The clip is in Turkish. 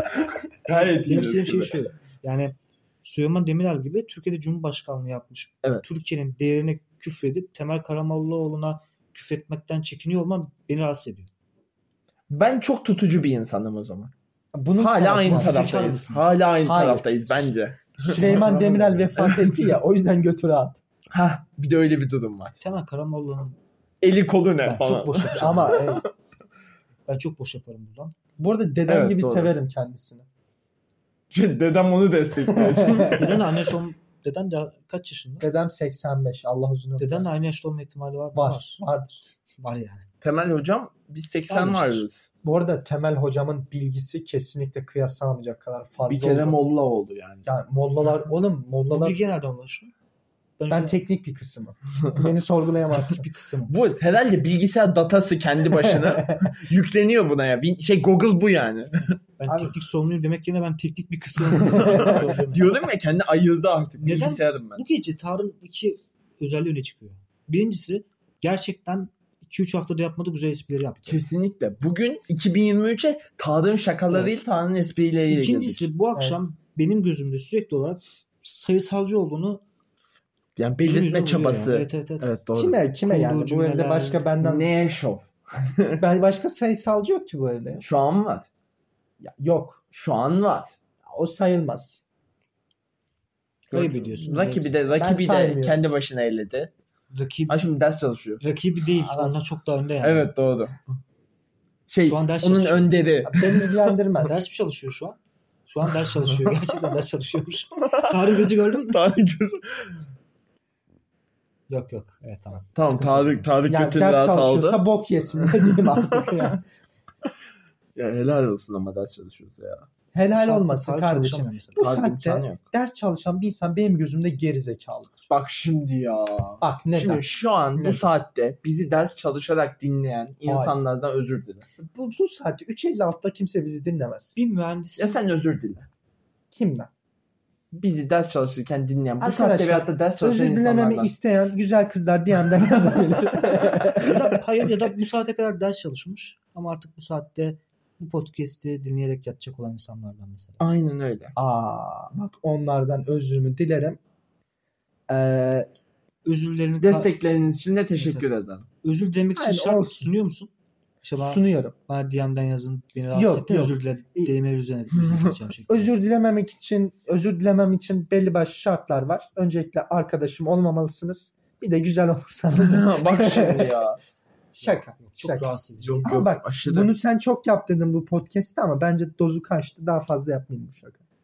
Gayet iyi Demek istediğim şey diyorsun şu. Yani Süleyman Demirel gibi Türkiye'de Cumhurbaşkanlığı yapmış. Evet. Türkiye'nin değerine küfredip Temel Karamollaoğlu'na küfretmekten çekiniyor olmam beni rahatsız ediyor. Ben çok tutucu bir insanım o zaman. Bunun Hala tarafı aynı var. Seçer taraftayız. misin? Hala aynı Hayır. taraftayız bence. Süleyman Demirel vefat etti ya o yüzden götü rahat. Ha, bir de öyle bir durum var. Temel Karamollaoğlu'nun Eli kolu ne ben falan. çok boş yaparım. Ama e, ben çok boş yaparım buradan. bu arada dedem Evet, gibi doğru. severim kendisini. Dedem onu destekliyor. şimdi. Deden de aynı yaşta olm- deden de kaç yaşında? Dedem 85 Allah uzun ömür Deden de versin. aynı yaşta olma ihtimali var mı? var. Vardır. Var yani. Temel hocam biz 80 Kardeştir. varız. Bu arada Temel hocamın bilgisi kesinlikle kıyaslanamayacak kadar fazla. Bir kere oldu. molla oldu yani. Yani mollalar oğlum Bu mollalar bilgiye nereden ulaştın? ben teknik bir kısmı. Beni sorgulayamazsın. bir kısım. Bu herhalde bilgisayar datası kendi başına yükleniyor buna ya. Bir- Şey Google bu yani. Ben Abi- teknik sorumluyum demek yerine ben teknik bir kısım. Diyorum ya kendi ayıldı artık. Neden? Bilgisayarım ben. Bu gece Tar'ın iki özelliği öne çıkıyor. Birincisi gerçekten 2-3 haftada yapmadığı güzel esprileri yaptı. Kesinlikle. Bugün 2023'e Tarık'ın şakaları Evet. değil Tarık'ın esprileriyle girdik. İkincisi bu akşam benim gözümde sürekli olarak sayısalcı olduğunu Yani yüzün yüzüne belirtme vuruyor çabası. yani. Evet, evet, evet. Evet doğru. kime kime yani bu Kurduğu evde cümleler- başka benden Neye şov? ben başka sayısalcı yok ki bu evde. Şu an var. Ya, yok. Şu an var. O sayılmaz. Kaybediyorsun. Rakibi de, rakibi de saymıyorum. kendi başına elledi. Rakip, Ha şimdi ders çalışıyor. rakibi değil. Aras- Ondan çok daha önde yani. Evet doğru. Şey Şu an ders onun çalışıyor. önderi. Ya, Beni ilgilendirmez. Ders mi çalışıyor şu an? Şu an ders çalışıyor. Gerçekten ders çalışıyormuş. Tarık gözü gördün mü? Tarık gözü. Yok yok. Evet tamam. Tamam Sıkıntı Tarık, yok. Tarık yani kötü ders rahat çalışıyorsa aldı. bok yesin ne diyeyim artık ya. Ya, helal olsun ama ders çalışıyorsa ya. Helal Saatte olması Tarık kardeşim. çalışamıyor mesela. Bu Tarık imkanı saatte yok. ders çalışan bir insan benim gözümde geri zekalıdır. Bak şimdi ya. Bak neden? Şimdi şu an Neden? bu saatte bizi ders çalışarak dinleyen insanlardan özür dile. bu, bu saatte 3.56'da kimse bizi dinlemez. Bir mühendis Ya sen özür dile. Kimden? Bizi ders çalışırken dinleyen, bu Arkadaşlar, saatte bir hatta ders çalışan Özür dilememi insanlardan. isteyen güzel kızlar DM'den yazabilir. ya da, hayır ya da bu saate kadar ders çalışmış ama artık bu saatte bu podcast'i dinleyerek yatacak olan insanlardan mesela. Aynen öyle. Aa, bak onlardan özrümü dilerim. Ee, Özürlerini Destekleriniz için de teşekkür ederim. özür dilemek için Hayır, şart olsun. sunuyor musun? İşte bana, sunuyorum. bana DM'den yazın beni rahatsız Yok, etti yok. özür dile DM'ler üzerine özür dileyeceğim şeklinde. Özür dilememek için, özür dilemem için belli başlı şartlar var. Öncelikle arkadaşım olmamalısınız. Bir de güzel olursanız. Bak şimdi ya. Şaka. Yok, çok Şaka. rahatsız edici. Yok Ama yok bak, aşırı. Bunu sen çok yap dedin bu podcast'te ama bence dozu kaçtı. Daha fazla yapmayayım bu şaka.